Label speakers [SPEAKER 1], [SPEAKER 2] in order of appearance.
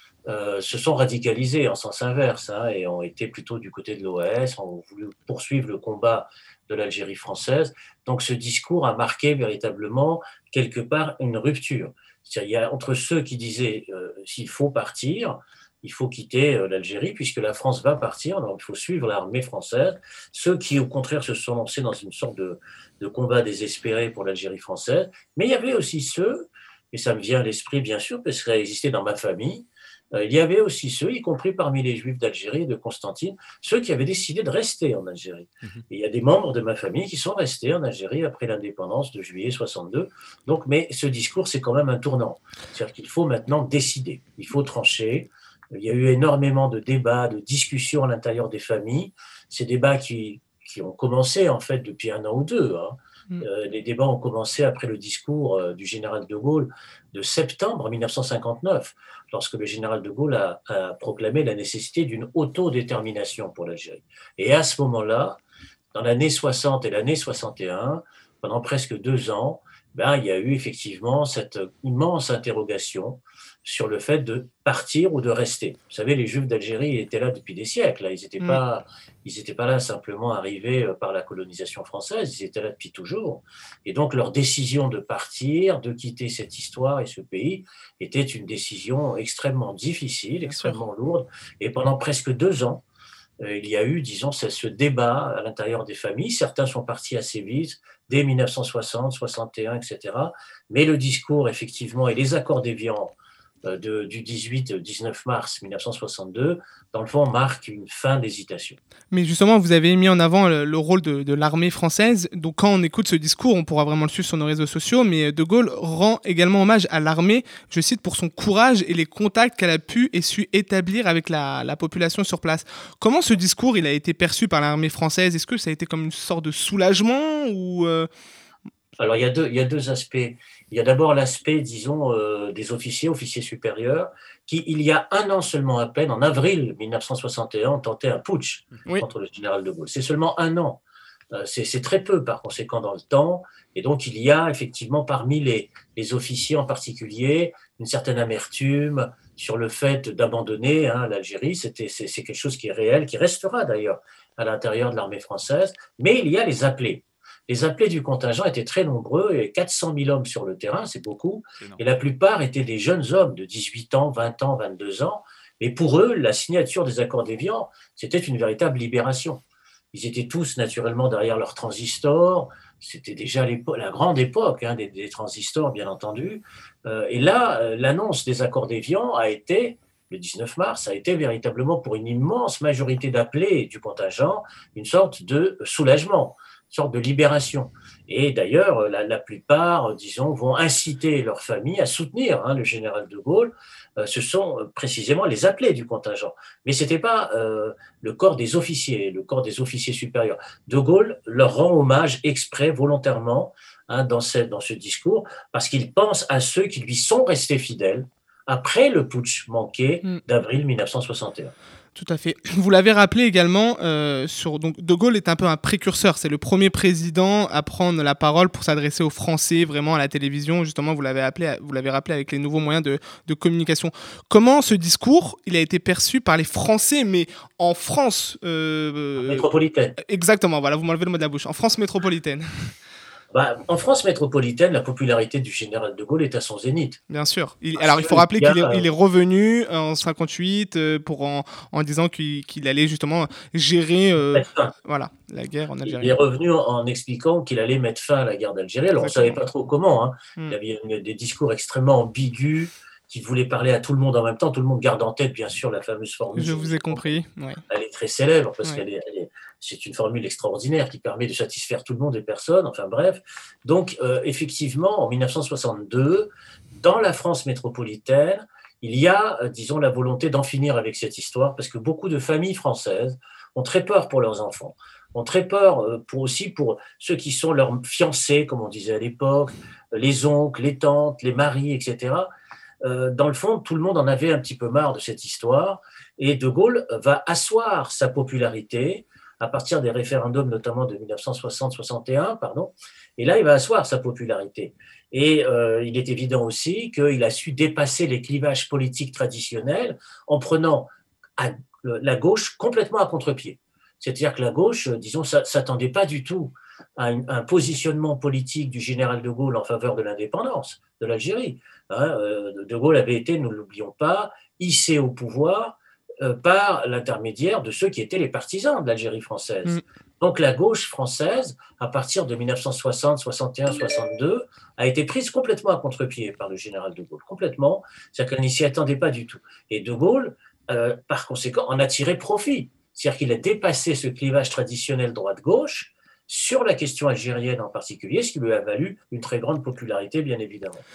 [SPEAKER 1] euh, se sont radicalisés en sens inverse hein, et ont été plutôt du côté de l'OAS, ont voulu poursuivre le combat de l'Algérie française. Donc ce discours a marqué véritablement quelque part une rupture. Il y a entre ceux qui disaient euh, s'il faut partir, il faut quitter euh, l'Algérie puisque la France va partir, donc il faut suivre l'armée française. Ceux qui, au contraire, se sont lancés dans une sorte de, combat désespéré pour l'Algérie française. Mais il y avait aussi ceux, et ça me vient à l'esprit bien sûr, parce que ça existait dans ma famille, euh, il y avait aussi ceux, y compris parmi les Juifs d'Algérie et de Constantine, ceux qui avaient décidé de rester en Algérie. Mhm. Et il y a des membres de ma famille qui sont restés en Algérie après l'indépendance de juillet 62. Donc, mais ce discours, c'est quand même un tournant. C'est-à-dire qu'il faut maintenant décider, il faut trancher. Il y a eu énormément de débats, de discussions à l'intérieur des familles. Ces débats qui, qui, ont commencé en fait depuis un an ou deux. Hein. Mm. Euh, les débats ont commencé après le discours euh, du général de Gaulle de septembre 1959, lorsque le général de Gaulle a, a proclamé la nécessité d'une autodétermination pour l'Algérie. Et à ce moment-là, dans l'année 60 et l'année 61, pendant presque deux ans, ben, il y a eu effectivement cette immense interrogation sur le fait de partir ou de rester. Vous savez, les Juifs d'Algérie étaient là depuis des siècles. Ils n'étaient mm. pas, ils pas là simplement arrivés euh, par la colonisation française. Ils étaient là depuis toujours. Et donc leur décision de partir, de quitter cette histoire et ce pays, était une décision extrêmement difficile, extrêmement lourde. Et pendant presque deux ans, euh, il y a eu, disons, ce débat à l'intérieur des familles. Certains sont partis assez vite, dès 1960, 61, etc. Mais le discours, effectivement, et les accords d'Évian euh, du 18-19 mars 1962, dans le fond, marque une fin d'hésitation.
[SPEAKER 2] Mais justement, vous avez mis en avant le, rôle de, l'armée française. Donc, quand on écoute ce discours, on pourra vraiment le suivre sur nos réseaux sociaux. Mais De Gaulle rend également hommage à l'armée, je cite, pour son courage et les contacts qu'elle a pu et su établir avec la, population sur place. Comment ce discours il a été perçu par l'armée française? Est-ce que ça a été comme une sorte de soulagement ou euh,
[SPEAKER 1] Alors, il y, a deux, il y a deux aspects. Il y a d'abord l'aspect, disons, euh, des officiers, officiers supérieurs, qui, il y a un an seulement à peine, en avril 1961, ont tenté un putsch contre le général de Gaulle. C'est seulement un an. c'est très peu par conséquent dans le temps. Et donc il y a effectivement parmi les, les officiers en particulier une certaine amertume sur le fait d'abandonner hein, l'Algérie. C'est quelque chose qui est réel, qui restera d'ailleurs à l'intérieur de l'armée française. Mais il y a les appelés. Les appelés du contingent étaient très nombreux, et 400 000 hommes sur le terrain, c'est beaucoup, et la plupart étaient des jeunes hommes de 18 ans, 20 ans, 22 ans. Mais pour eux, la signature des accords d'Évian, c'était une véritable libération. Ils étaient tous naturellement derrière leurs transistors. C'était déjà la grande époque hein, des, transistors, bien entendu. Euh, et là, euh, l'annonce des accords d'Évian a été, le 19 mars, a été véritablement pour une immense majorité d'appelés du contingent une sorte de soulagement sorte de libération. Et d'ailleurs, la, plupart, disons, vont inciter leur famille à soutenir hein, le général de Gaulle. Euh, ce sont euh, précisément les appelés du contingent. Mais ce n'était pas euh, le corps des officiers, le corps des officiers supérieurs. De Gaulle leur rend hommage exprès, volontairement, hein, dans, ce, dans ce discours, parce qu'il pense à ceux qui lui sont restés fidèles après le putsch manqué mm. d'avril 1961.
[SPEAKER 2] Tout à fait. Vous l'avez rappelé également, euh, sur, donc, De Gaulle est un peu un précurseur. C'est le premier président à prendre la parole pour s'adresser aux Français, vraiment à la télévision. Justement, vous l'avez, appelé, vous l'avez rappelé avec les nouveaux moyens de, de, communication. Comment ce discours, il a été perçu par les Français, mais en France
[SPEAKER 1] euh, Métropolitaine.
[SPEAKER 2] Exactement, voilà, vous m'enlevez le mot de la bouche. En France métropolitaine.
[SPEAKER 1] Bah, en France métropolitaine, la popularité du général de Gaulle est à son zénît.
[SPEAKER 2] Bien sûr. alors, il faut rappeler qu'il est, revenu en 58 euh, pour en, disant qu'il allait justement gérer euh, voilà, la guerre en Algérie.
[SPEAKER 1] Il est revenu en, expliquant qu'il allait mettre fin à la guerre d'Algérie. Alors, on ne savait pas trop comment. Hein. Hmm. Il y avait des discours extrêmement ambigus qui voulait parler à tout le monde en même temps. Tout le monde garde en tête, bien sûr, la fameuse formule.
[SPEAKER 2] Je vous ai compris.
[SPEAKER 1] Elle est très célèbre parce qu'elle est, c'est une formule extraordinaire qui permet de satisfaire tout le monde et personne. Enfin bref. Donc, euh, effectivement, en 1962, dans la France métropolitaine, il y a, euh, disons, la volonté d'en finir avec cette histoire parce que beaucoup de familles françaises ont très peur pour leurs enfants ont très peur euh, aussi pour ceux qui sont leurs fiancés, comme on disait à l'époque, les oncles, les tantes, les maris, etc. Dans le fond, tout le monde en avait un petit peu marre de cette histoire. Et De Gaulle va asseoir sa popularité à partir des référendums, notamment de 1960-61, pardon. Et là, il va asseoir sa popularité. Et euh, il est évident aussi qu'il a su dépasser les clivages politiques traditionnels en prenant la gauche complètement à contre-pied. C'est-à-dire que la gauche, disons, s'attendait pas du tout à un positionnement politique du général de Gaulle en faveur de l'indépendance de l'Algérie. Hein, euh, de Gaulle avait été, ne l'oublions pas, hissé au pouvoir euh, par l'intermédiaire de ceux qui étaient les partisans de l'Algérie française. Mm. Donc la gauche française, à partir de 1960, 61, 62, a été prise complètement à contre-pied par le général de Gaulle, complètement. C'est-à-dire qu'elle n'y s'y attendait pas du tout. Et de Gaulle, euh, par conséquent, en a tiré profit. C'est-à-dire qu'il a dépassé ce clivage traditionnel droite-gauche sur la question algérienne en particulier, ce qui lui a valu une très grande popularité, bien évidemment.